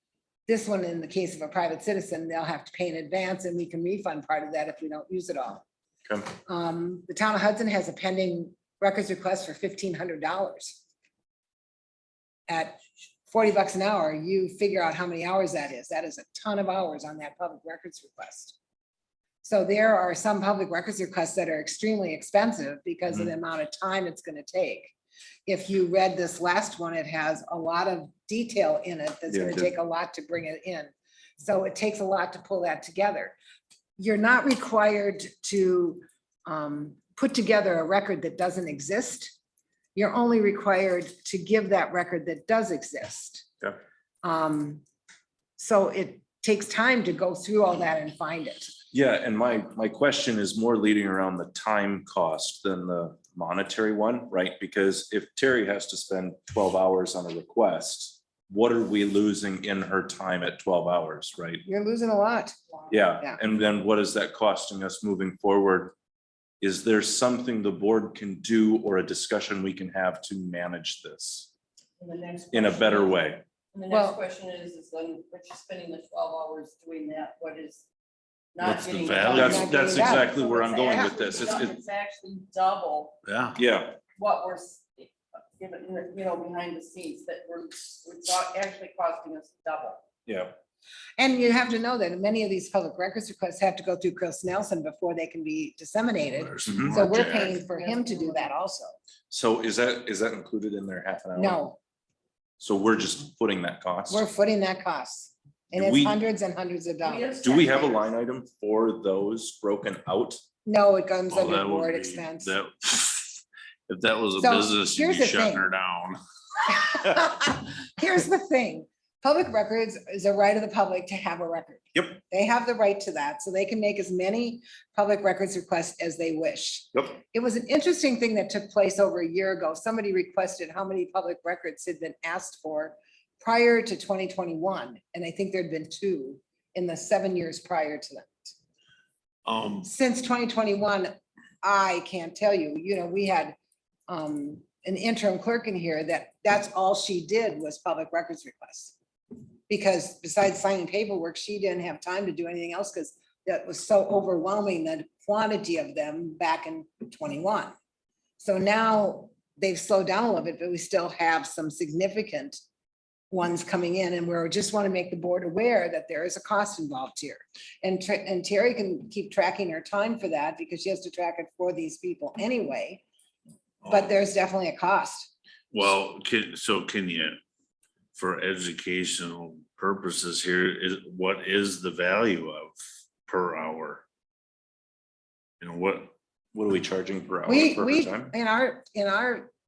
this one, in the case of a private citizen, they'll have to pay in advance and we can refund part of that if we don't use it all. Okay. Um, the town of Hudson has a pending records request for fifteen hundred dollars. At forty bucks an hour, you figure out how many hours that is. That is a ton of hours on that public records request. So there are some public records requests that are extremely expensive because of the amount of time it's gonna take. If you read this last one, it has a lot of detail in it that's Yeah, it gonna does. take a lot to bring it in. So it takes a lot to pull that together. You're not required to um, put together a record that doesn't exist. You're only required to give that record that does exist. Yeah. Um, so it takes time to go through all that and find it. Yeah, and my, my question is more leading around the time cost than the monetary one, right? Because if Terry has to spend twelve hours on a request, what are we losing in her time at twelve hours, right? You're losing a lot. Yeah, Yeah. and then what is that costing us moving forward? Is there something the board can do or a discussion we can have to manage this And the next. in a better question- way? And the Well- next question is, is then, but you're spending the twelve hours doing that, what is? not What's the getting value? done? That's, Not that's getting done. exactly where I'm going with this. It's, It's it- it's actually double Yeah, yeah, what we're, s- you know, you know, behind the scenes, that we're, it's not actually costing us double. yeah. And you have to know that many of these public records requests have to go through Chris Nelson before they can be disseminated. there's some So more, we're Jack. paying for him to do that also. So is that, is that included in their half an hour? No, So we're just putting that cost. we're footing that cost. And Do it's we- hundreds and hundreds of We dollars. Do we have a line item for those broken out? No, it comes Oh, under that would board be- expense. that- If that was a So, business, you'd here's be the shutting thing. her down. Here's the thing, public records is a right of the public to have a record. Yep. They have the right to that, so they can make as many public records requests as they wish. Yep. It was an interesting thing that took place over a year ago. Somebody requested how many public records had been asked for prior to twenty twenty-one, and I think there'd been two in the seven years prior to that Um, since twenty twenty-one, I can't tell you, you know, we had um, an interim clerk in here that, that's all she did was public records requests. Because besides signing paperwork, she didn't have time to do anything else because that was so overwhelming, the quantity of them back in twenty-one. So now they've slowed down a little bit, but we still have some significant ones coming in and we're, just want to make the board aware that there is a cost involved here. And Tr- and Terry can keep tracking her time for that because she has to track it for these people anyway, Oh. but there's definitely a cost. well, can, so can you, for educational purposes here, is, what is the value of per hour? And what, What are we charging Oh, per hour We, per we, time? in our, in our,